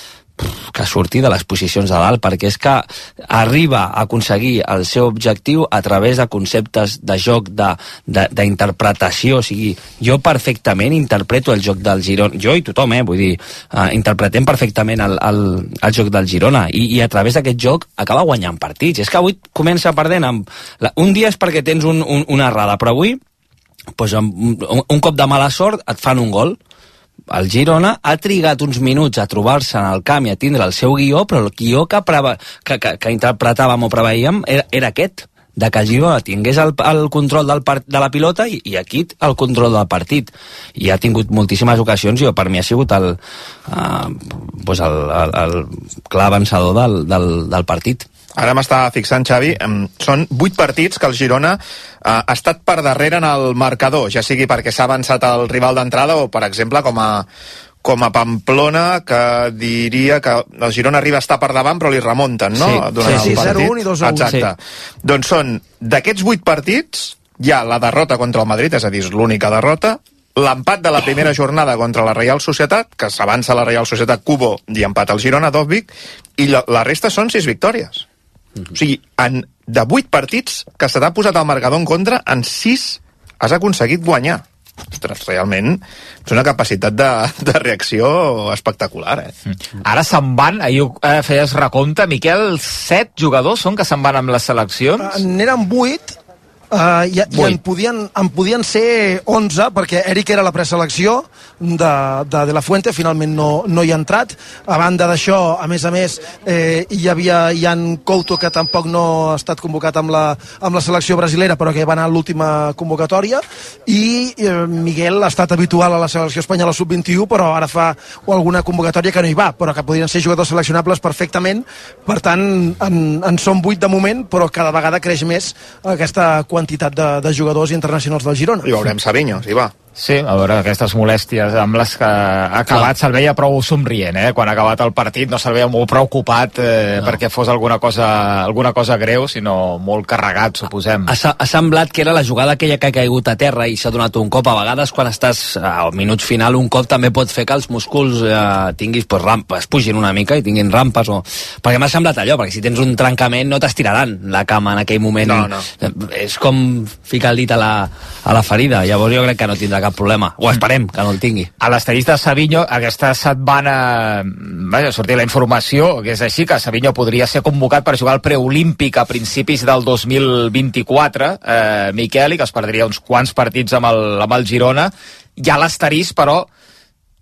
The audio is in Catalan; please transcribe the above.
que surti de les posicions de dalt, perquè és que arriba a aconseguir el seu objectiu a través de conceptes de joc, d'interpretació, o sigui, jo perfectament interpreto el joc del Girona, jo i tothom, eh, vull dir, uh, interpretem perfectament el, el, el joc del Girona, i, i a través d'aquest joc acaba guanyant partits. És que avui comença perdent amb... La, un dia és perquè tens un, un, una errada, però avui pues, amb un, un cop de mala sort et fan un gol el Girona ha trigat uns minuts a trobar-se en el camp i a tindre el seu guió, però el guió que, preva, que, que, que interpretàvem o preveíem era, era aquest de que el Girona tingués el, el control del part, de la pilota i, i aquí el control del partit. I ha tingut moltíssimes ocasions i per mi ha sigut el, uh, pues el, el, el clar avançador del, del, del partit. Ara m'està fixant, Xavi, són vuit partits que el Girona eh, ha estat per darrere en el marcador, ja sigui perquè s'ha avançat el rival d'entrada o, per exemple, com a, com a Pamplona, que diria que el Girona arriba a estar per davant, però li remunten, no? Sí, Durant sí, sí, el partit. 0-1 i 2-1. Exacte. Sí. Doncs són, d'aquests vuit partits, hi ha la derrota contra el Madrid, és a dir, l'única derrota, l'empat de la primera jornada contra la Reial Societat, que s'avança la Reial Societat Cubo i empat al Girona d'Òbvic, i la resta són sis victòries. O sigui, en, de 8 partits que se t'ha posat el marcador en contra, en 6 has aconseguit guanyar. Ostres, realment és una capacitat de, de reacció espectacular, eh? Mm. Ara se'n van, ahir eh, feies recompte, Miquel, set jugadors són que se'n van amb les seleccions? N'eren 8, Uh, i, i en, podien, en podien ser 11 perquè Eric era la preselecció de, de, de la Fuente, finalment no, no hi ha entrat. A banda d'això, a més a més eh, hi havia Ian Couto que tampoc no ha estat convocat amb la, amb la selecció brasilera però que va anar a l'última convocatòria. I eh, Miguel ha estat habitual a la selecció espanyola sub-21 però ara fa alguna convocatòria que no hi va però que podrien ser jugadors seleccionables perfectament. Per tant en, en són 8 de moment però cada vegada creix més aquesta quantitat quantitat de, de jugadors internacionals del Girona. I veurem Savinho, si va. Sí, a veure, aquestes molèsties amb les que ha acabat se'l veia prou somrient, eh? Quan ha acabat el partit no se'l veia molt preocupat eh, no. perquè fos alguna cosa, alguna cosa greu, sinó molt carregat, suposem. Ha, ha semblat que era la jugada aquella que ha caigut a terra i s'ha donat un cop. A vegades, quan estàs al minut final, un cop també pot fer que els músculs eh, tinguis pues, rampes, pugin una mica i tinguin rampes. O... Perquè m'ha semblat allò, perquè si tens un trencament no t'estiraran la cama en aquell moment. No, no. És com ficar el dit a la, a la ferida. Llavors jo crec que no tindrà cap problema. O esperem que no el tingui. A l'estadista de Savinho, aquesta setmana vaja, sortia la informació que és així, que Savinho podria ser convocat per jugar al preolímpic a principis del 2024, eh, Miquel, i que es perdria uns quants partits amb el, amb el Girona. Hi ha l'asterís, però,